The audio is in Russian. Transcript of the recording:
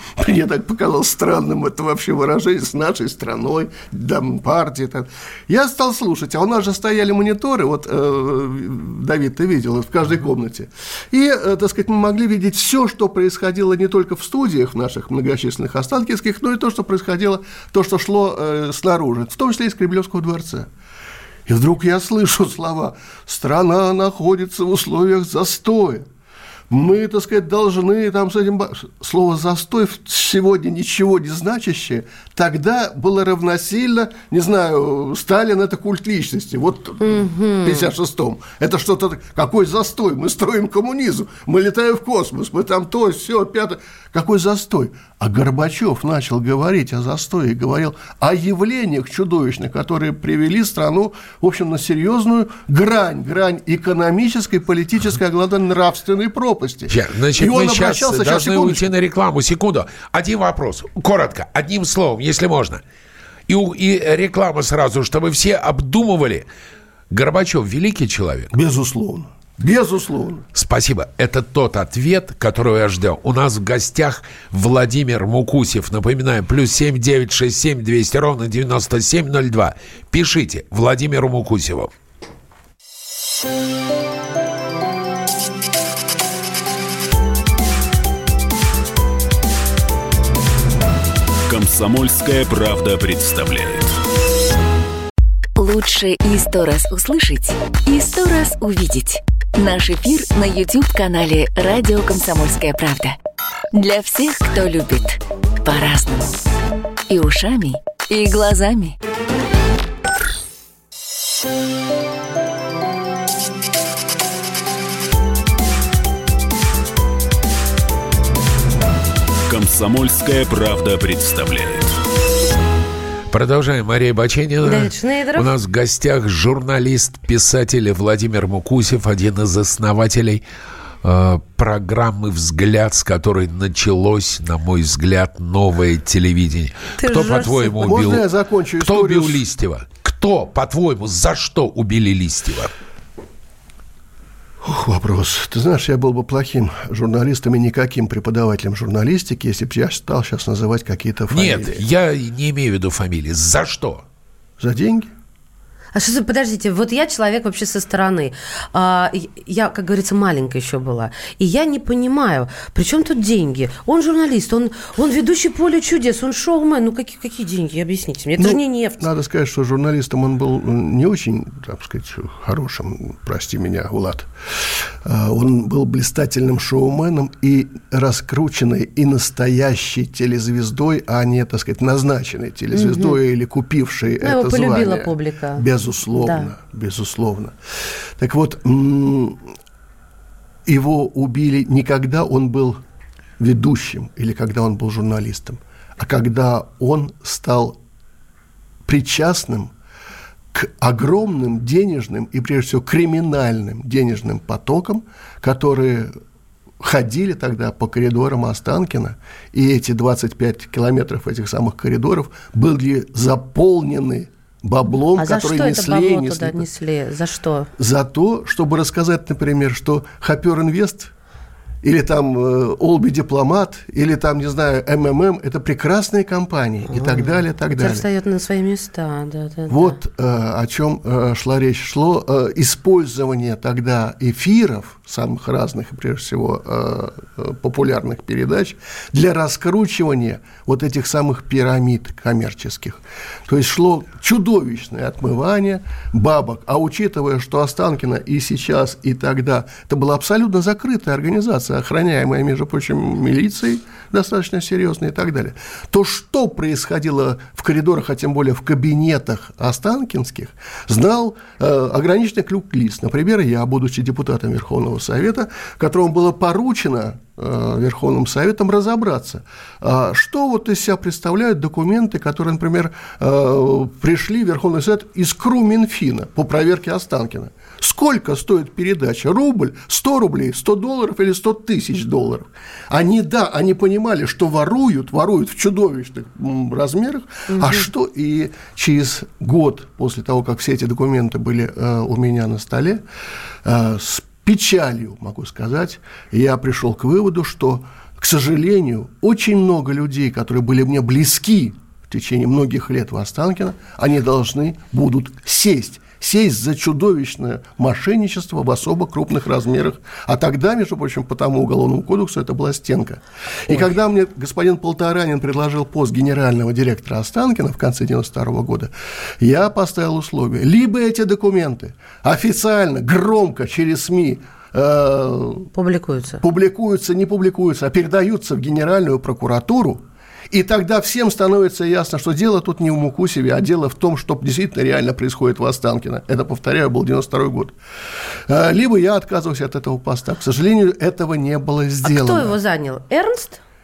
Мне так показалось странным это вообще выражение с нашей страной, там, партии. Так. Я стал слушать, а у нас же стояли мониторы, вот э, Давид, ты видел, в каждой комнате. И, э, так сказать, мы могли видеть все, что происходило не только в студиях наших многочисленных останкинских, но и то, что происходило, то, что шло э, снаружи, в том числе из Кремлевского дворца. И вдруг я слышу слова. «страна находится в условиях застоя» мы, так сказать, должны там с этим... Слово «застой» сегодня ничего не значащее, тогда было равносильно, не знаю, Сталин – это культ личности. Вот в 56-м. Это что-то... Какой застой? Мы строим коммунизм, мы летаем в космос, мы там то, все, пятое. Какой застой? А Горбачев начал говорить о застое говорил о явлениях чудовищных, которые привели страну, в общем, на серьезную грань, грань экономической, политической, а главное, нравственной пропасти глупости. Значит, мы сейчас должны сейчас, уйти на рекламу. Секунду. Один вопрос. Коротко, одним словом, если можно. И, и реклама сразу, чтобы все обдумывали. Горбачев великий человек? Безусловно. Безусловно. Спасибо. Это тот ответ, которого я ждал. У нас в гостях Владимир Мукусев. Напоминаю, плюс семь девять шесть семь двести ровно девяносто семь ноль два. Пишите Владимиру Мукусеву. «Комсомольская правда» представляет. Лучше и сто раз услышать, и сто раз увидеть. Наш эфир на YouTube-канале «Радио Комсомольская правда». Для всех, кто любит по-разному. И ушами, и глазами. «Комсомольская правда» представляет. Продолжаем. Мария Баченина. У нас в гостях журналист, писатель Владимир Мукусев, один из основателей э, программы «Взгляд», с которой началось, на мой взгляд, новое телевидение. Ты Кто, по-твоему, убил... Можно я закончу Кто убил Листьева? Кто, по-твоему, за что убили Листьева? Ух, вопрос. Ты знаешь, я был бы плохим журналистом и никаким преподавателем журналистики, если бы я стал сейчас называть какие-то фамилии. Нет, я не имею в виду фамилии. За что? За деньги. А что за, подождите, вот я человек вообще со стороны. А, я, как говорится, маленькая еще была. И я не понимаю, при чем тут деньги? Он журналист, он, он ведущий поле чудес, он шоумен. Ну, какие, какие деньги? Объясните мне. Это ну, же не нефть. Надо сказать, что журналистом он был не очень, так сказать, хорошим, прости меня, Влад. А, он был блистательным шоуменом и раскрученной и настоящей телезвездой, а не, так сказать, назначенной телезвездой угу. или купившей ну, это его полюбила звание. публика. Безусловно, да. безусловно. Так вот, его убили не когда он был ведущим или когда он был журналистом, а когда он стал причастным к огромным денежным и, прежде всего, криминальным денежным потокам, которые ходили тогда по коридорам Останкина, и эти 25 километров этих самых коридоров были заполнены баблом, а который за что несли, это бабло несли. туда несли? За что? За то, чтобы рассказать, например, что Хапер Инвест – или там э, Олби Дипломат, или там, не знаю, МММ, это прекрасные компании и так далее, так далее. встает на свои места, да, да. Вот да. Э, о чем э, шла речь. Шло использование тогда эфиров, самых разных, прежде всего, популярных передач, для раскручивания вот этих самых пирамид коммерческих. То есть шло чудовищное отмывание бабок. А учитывая, что Останкино и сейчас, и тогда, это была абсолютно закрытая организация, охраняемая, между прочим, милицией, достаточно серьезная и так далее, то что происходило в коридорах, а тем более в кабинетах Останкинских, знал э, ограниченный клюк-лист. Например, я, будучи депутатом Верховного Совета, которому было поручено Верховным Советом разобраться, а что вот из себя представляют документы, которые, например, э, пришли в Верховный Совет из КРУ Минфина по проверке Останкина. Сколько стоит передача? Рубль, 100 рублей, 100 долларов или 100 тысяч долларов? Они, да, они понимали, что воруют, воруют в чудовищных размерах, угу. а что и через год после того, как все эти документы были э, у меня на столе, с печалью, могу сказать, я пришел к выводу, что, к сожалению, очень много людей, которые были мне близки в течение многих лет в Останкино, они должны будут сесть сесть за чудовищное мошенничество в особо крупных размерах. А тогда, между прочим, по тому уголовному кодексу это была стенка. И Ой. когда мне господин Полторанин предложил пост генерального директора Останкина в конце 92 года, я поставил условие. Либо эти документы официально, громко через СМИ э, публикуются. публикуются, не публикуются, а передаются в Генеральную прокуратуру, и тогда всем становится ясно, что дело тут не в Мукусеве, а дело в том, что действительно реально происходит в Останкино. Это, повторяю, был 92 год. А, либо я отказывался от этого поста. К сожалению, этого не было сделано. А кто его занял? Эрнст?